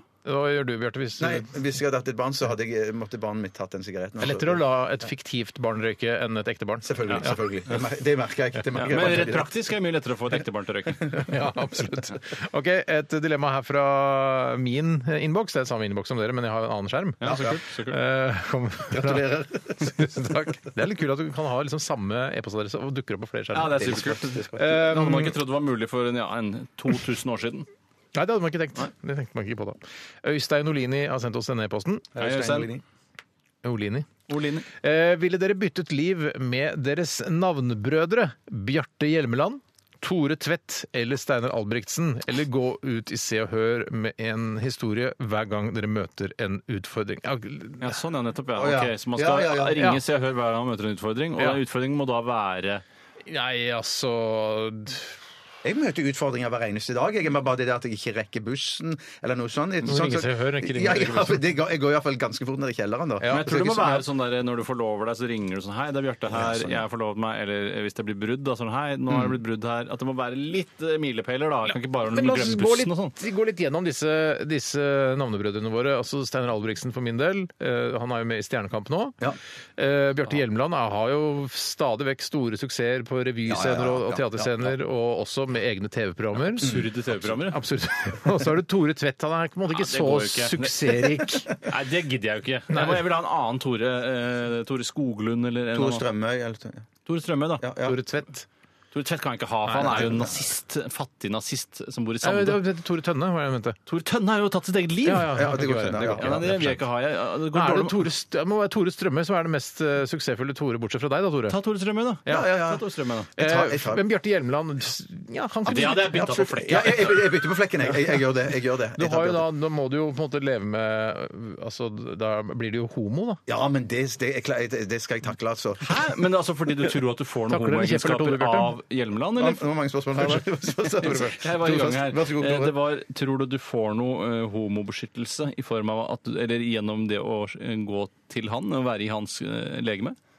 Hva gjør du, Bjarte? Hvis du... Nei, hvis jeg hadde hatt et barn, så hadde jeg, eh, måtte barnet mitt tatt den sigaretten. altså. Det er lettere å la et fiktivt barn røyke enn et ekte barn. Selvfølgelig. selvfølgelig. Det mer- Det merker jeg ikke. Det Ja, merker jeg men faktisk rett ikke. praktisk er det mye lettere å få et ekte barn til å røyke. Ja, absolutt. Ok, Et dilemma her fra min innboks. Det er samme innboks som dere, men jeg har en annen skjerm. Ja, så kult, så kult. Eh, kom- Gratulerer. Tusen takk. Det er litt kult at du kan ha liksom samme e-postadresse og dukker opp på flere Ja, skjermer. det er superkult. Det hadde man ikke trodd det var mulig for en, ja, en 2000 år siden. Nei, det hadde man ikke tenkt. Det tenkte man ikke på da. Øystein Olini har sendt oss denne e-posten. Hei, Øystein. Olini. Olini. Eh, ville dere byttet liv med deres navnbrødre Bjarte Hjelmeland, Tore Tvedt eller Steinar Albrigtsen? Eller gå ut i Se og Hør med en historie hver gang dere møter en utfordring? Ja, Ja, sånn ja, nettopp. Ja. Å, ja. Ok, så man skal Ja, ja, ja. ringe Ja. Se og Hør hver gang man møter en utfordring, og Ja. den utfordringen må da være Nei, altså Jeg møter utfordringer hver eneste dag. Jeg er bare det der at jeg ikke rekker bussen, eller noe sånt. Nå ringer jeg til Hør, rekker ingen ja, rekker ja, det går, Jeg går iallfall ganske fort ned i kjelleren, da. Ja, Men jeg Så tror det må ikke så- være sånn der når du forlover deg, så ringer du sånn Hei, det er Bjarte her, sånn, ja. jeg har forlovet meg. Eller hvis det blir brudd, da sånn Hei, nå har det blitt brudd her. At det må være litt eh, milepæler, da. Jeg kan ikke bare Men la oss glemme gå bussen og sånn. litt, gå litt gjennom disse, disse navnebrødrene våre. Altså Steinar Albrigtsen for min del. eh, han er jo med i Stjernekamp nå. Ja. Eh, Bjarte Hjelmeland er- har jo stadig vekk store suksesser på revyscener Ja, ja, ja, og- og ja, ja, teaterscener, og også med egne TV-programmer. Absurde TV-programmer. ja. Absolutt. Og så er det Tore Tvedt. Han er på en måte ikke Ja, det går så jo ikke. suksessrik. Nei, det gidder jeg jo ikke. Jeg, må, jeg vil ha en annen Tore. Eh, Tore Skoglund eller en Tore annen. Strømøy eller Tore Strømme, da. ja, ja. Tore Tvedt. Tore Tvedt kan jeg ikke ha, for han er jo en nazist. En fattig nazist som bor i Nei, det Sande. var Tore Tønne, var det jeg mente. Tore Tønne har jo tatt sitt eget liv! Ja, ja, Ja, det kan går ikke ikke, være. nei, Det går ja. ikke. Ja, nei, det vil jeg ikke ha. Jeg, det går Da er dårlig det med- Tore, St- det må være Tore Strømme som er den mest eh, suksessfulle Tore, bortsett fra deg da, Tore. Ta Tore Strømøy, da. Ja, ja, ja. Ta Tore Strømøy, da. Jeg tar- jeg tar- Eh, Men Bjarte Hjelmeland ja, han kan Det hadde jeg bytta på Absolutt. flekken. Ja, jeg, jeg, jeg bytter på flekken, jeg. Jeg, jeg gjør det. Jeg gjør det. Du Jeg tar har jo da, Bjarte. da må du jo på en måte leve med altså, Da blir du jo homo, da. Ja, men det, det, er klart- det skal jeg takle, altså. Hæ? Men altså fordi du tror at du får noen Takler du kjepp eller homoegenskaper tolv, Bjarte? av av Hjelmeland, Det eller? var mange spørsmål her. Jeg var i gang her. Vær så god. Eh, Tore. Det var, tror du du får noe eh, homobeskyttelse i form av at, du- eller gjennom det å eh, gå til han og være i hans eh, legeme?